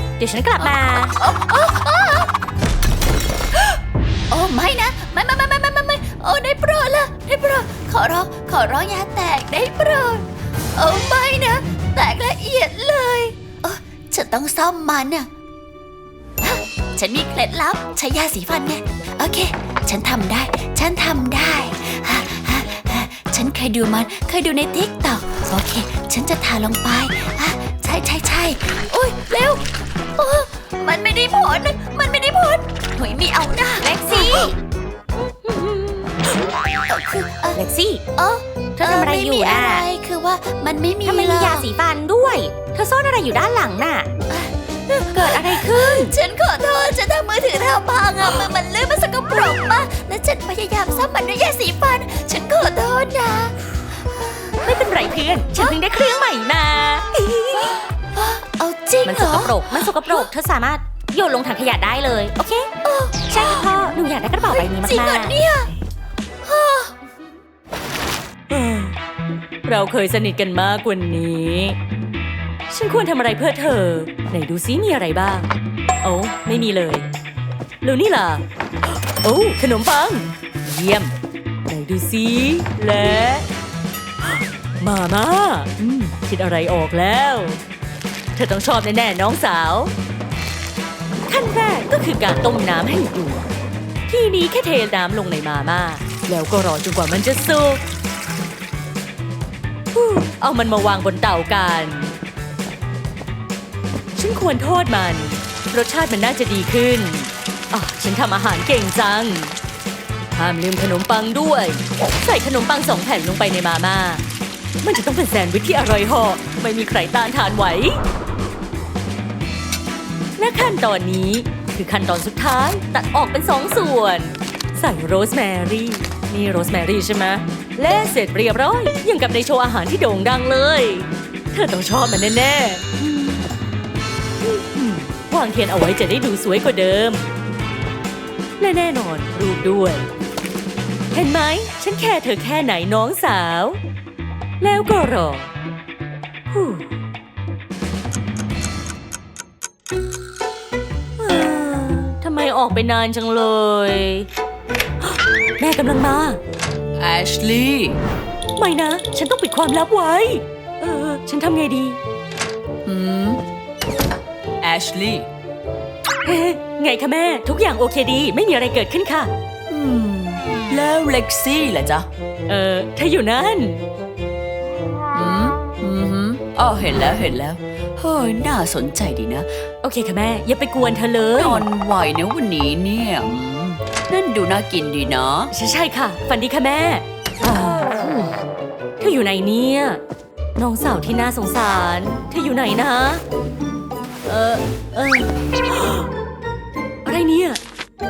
เดี๋ยวฉันกลับมา โอ้ไม่นะไม่ไม่ไม่ไม่ไม่ไม่ไม่โอ้ได้โปรดละได้โปรดขอร้องขอร้องอย่าแตกได้โปรดโอ้ไม่นะ แตกละเอียดเลยเออ ฉันต้องซ่อมมันน่ะฉันมีเคล็ดลับใช้ยาสีฟันไงโอเค ฉันทำได้ ฉันทำได้ฮะฮะฮะฉันเคยดูมันเคยดูในทิกตอกโอเค ฉันจะทาลงไปฮะใช่ใช่ใช่โอ้ยเร็วอ้มันไม่ได้ผลมันไม่ได้ผลเฮ้ยไม่เอาหน้าเล็กซี่ เออคือเออเล็กซี่ เออเธอทำอะไรอยู่ม่มีน่ะอะไรคือว่ามันไม่มีทำไมมียาหรอกสีฟันด้วย เธอซ่อนอะไรอยู่ด้านหลังน่ะ เกิดอะไรขึ้น ฉันขอโทษ ฉันทำมือถือเธอพังอะมันมันลื่นมันสกปรกมากและฉันพยายามซ่อมมันด้วยยาสีฟัน ฉันขอโทษนะ ไม่เป็นไรเพื่อน ฉันเพิ่งได้เครื่องใหม่มา เอาจริงมันเหสรอกปรก มันสกปรก เธอสามารถโยนลงถังขยะได้เลย โอเค ใช่ค่ะพ่อ หนูอยากได้กระเป๋าใบนี้จริงเหรมาอกเนี่ยเออ เราเคยสนิทกันมากกว่านี้ ฉันควรทำอะไรเพื่อเธอ ไหนดูซิมีอะไรบ้าง โอ้ไม่มีเลย แล้วนี่ล่ะ โอ้ขนมปัง เยี่ยม ไหนดูซิและ มาม่าอืมคิดอะไรออกแล้ว เธอต้องชอบแน่ๆน้องสาว ขั้นแรกก็คือการต้มน้ำให้ดูที่นี้แค่เทน้ำลงในมาม่า แล้วก็รอจนกว่ามันจะสุกเอามันมาวางบนเตากัน ฉันควรโทษมัน รสชาติมันน่าจะดีขึ้นอะฉันทำอาหารเก่งจัง ห้ามลืมขนมปังด้วย ใส่ขนมปังสองแผ่นลงไปในมาม่า มันจะต้องเป็นแซนด์วิชที่อร่อยหาะไม่มีใครต้านทานไหว และขั้นตอนนี้คือขั้นตอนสุดท้าย ตัดออกเป็นสองส่วน ใส่โรสแมรี่ นี่โรสแมรี่ใช่ไหมและเสร็จเรียบร้อยย่างกับในโชว์อาหารที่โด่งดังเลย เธอต้องชอบมันแน่ๆวางเทียนเอาไว้จะได้ดูสวยกว่าเดิม และแน่นอนรูปด้วย เห็นไหม ฉันแค่เธอแค่ไหนน้องสาว แล้วก็รอทำไมออกไปนานจังเลย แม่กำลังมาแอชลีย์ไม่นะ ฉันต้องปิดความลับไว้ เออ ฉันทำไงดีหืมแอชลีย์เอ๊ะไงคะแม่ ทุกอย่างโอเคดี ไม่มีอะไรเกิดขึ้นค่ะ อืมแล้วเล็กซี่ล่ะจ๊ะเออเธออยู่นั่น อืมอืมฮึอ๋อเห็นแล้วเห็นแล้วเฮ้ยน่าสนใจดีนะ โอเคค่ะแม่ อย่าไปกวนเธอเลยนอนไหวนะวันนี้เนี่ยอืม นั่นดูน่ากินดีนะ ใช่ใช่ค่ะ ฝันดีค่ะแม่อ่าเธออยู่ไหนเนี่ย น้องสาวที่น่าสงสาร เธออยู่ไหนนะ เออเอออะไรเนี่ย